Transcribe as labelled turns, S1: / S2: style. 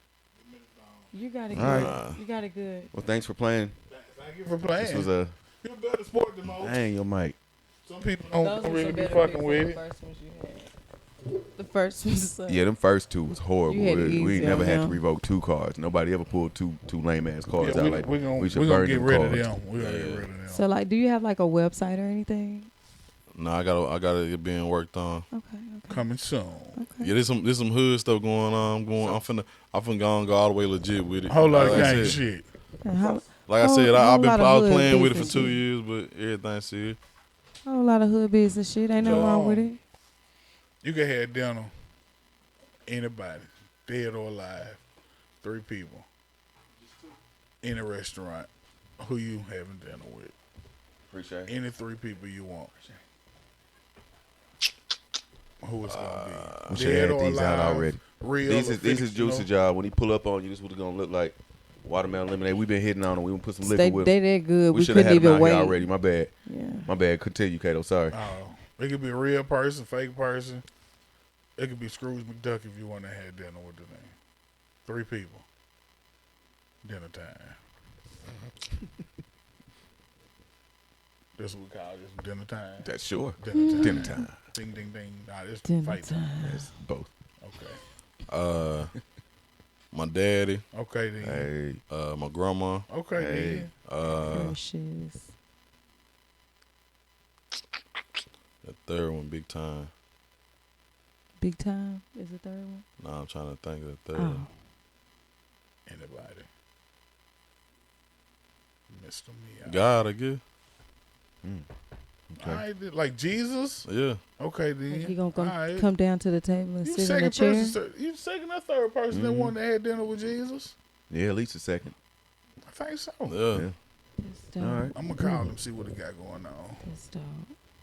S1: You got it good.
S2: All
S1: You got it good.
S2: Well, thanks for playing.
S3: Thank you for playing.
S2: This was a
S3: You're a better sport than most.
S2: dang your mic.
S3: Some people don't, don't really be fucking with it.
S1: The first ones. uh,
S2: Yeah, them first two was horrible.
S1: You had it
S2: We, we
S1: easy
S2: ain't never
S1: on
S2: had to
S1: them.
S2: revoke two cards. Nobody ever pulled two two lame ass cards
S3: Yeah,
S2: out
S3: we,
S2: like
S3: we gonna,
S2: we
S3: we
S2: should
S3: gonna
S2: burn
S3: get
S2: them
S3: rid of
S2: cards.
S3: them. We're gonna get rid of them.
S1: So like, do you have like a website or anything?
S4: No, I gotta I gotta get being worked on.
S1: Okay.
S3: Coming soon.
S4: Yeah, there's some there's some hood stuff going on. I'm going. I'm finna I'm finna go, go all the way legit with it.
S3: A whole lot
S4: like
S3: of
S4: I
S3: gang
S4: said-
S3: shit.
S1: okay. A whole,
S4: Like I
S1: Whole-
S4: said, I,
S1: whole
S4: I've been
S1: lot of
S4: I was
S1: hood
S4: playing with it for
S1: business
S4: two
S1: shit.
S4: years, but everything's serious.
S1: whole lot of hood business shit. Ain't no wrong with it.
S3: You can have dinner. Anybody, dead or alive, three people in a restaurant. Who you having dinner with?
S2: Appreciate it.
S3: Any three people you want. Who it's gonna be?
S2: Uh, We should have these out already.
S3: Real.
S2: These
S3: or
S2: is these is
S3: fictional.
S2: juicy job. When he pull up on you, this is what it's gonna look like. Watermelon lemonade. We've been hitting on them. We gonna put some liquor
S1: They,
S2: with.
S1: they
S2: them.
S1: that good.
S2: we
S1: We,
S2: should have
S1: couldn't
S2: had them
S1: even
S2: out
S1: wait.
S2: here already. My bad.
S1: Yeah.
S2: My bad. Continue, Kato. Sorry.
S3: Oh, it could be a real person, fake person. It could be Scrooge McDuck if you want to have dinner with the name. Three people. Dinner time. That's what we call this dinner time.
S2: That's sure.
S3: Dinner time.
S2: Dinner time.
S3: Ding ding ding. Nah, this
S1: Dinner
S3: fight time.
S2: That's both.
S3: Okay.
S4: Uh, my daddy,
S3: Okay then.
S2: Hey.
S4: uh, my grandma.
S3: Okay
S2: Hey.
S3: then.
S4: Uh,
S1: Precious.
S4: the third one, big time.
S1: Big time is the third one.
S4: Nah, I'm trying to think of
S2: uh,
S4: the third.
S1: Oh.
S4: one.
S3: Anybody. Mr. Miyagi.
S4: God, I guess.
S3: All right, then, like Jesus.
S4: Yeah.
S3: Okay
S1: Like
S3: then.
S1: he gonna come,
S3: All right.
S1: come down to the table and
S3: You
S1: sit in
S3: second
S1: a chair. Mm-hmm.
S3: person, sir- you second or third person that wanted to have dinner with Jesus?
S2: Yeah, at least a second.
S3: I think so.
S4: Yeah.
S2: Yeah.
S1: That's dope.
S2: All right.
S3: I'm gonna call him see what he got going on.
S1: That's dope.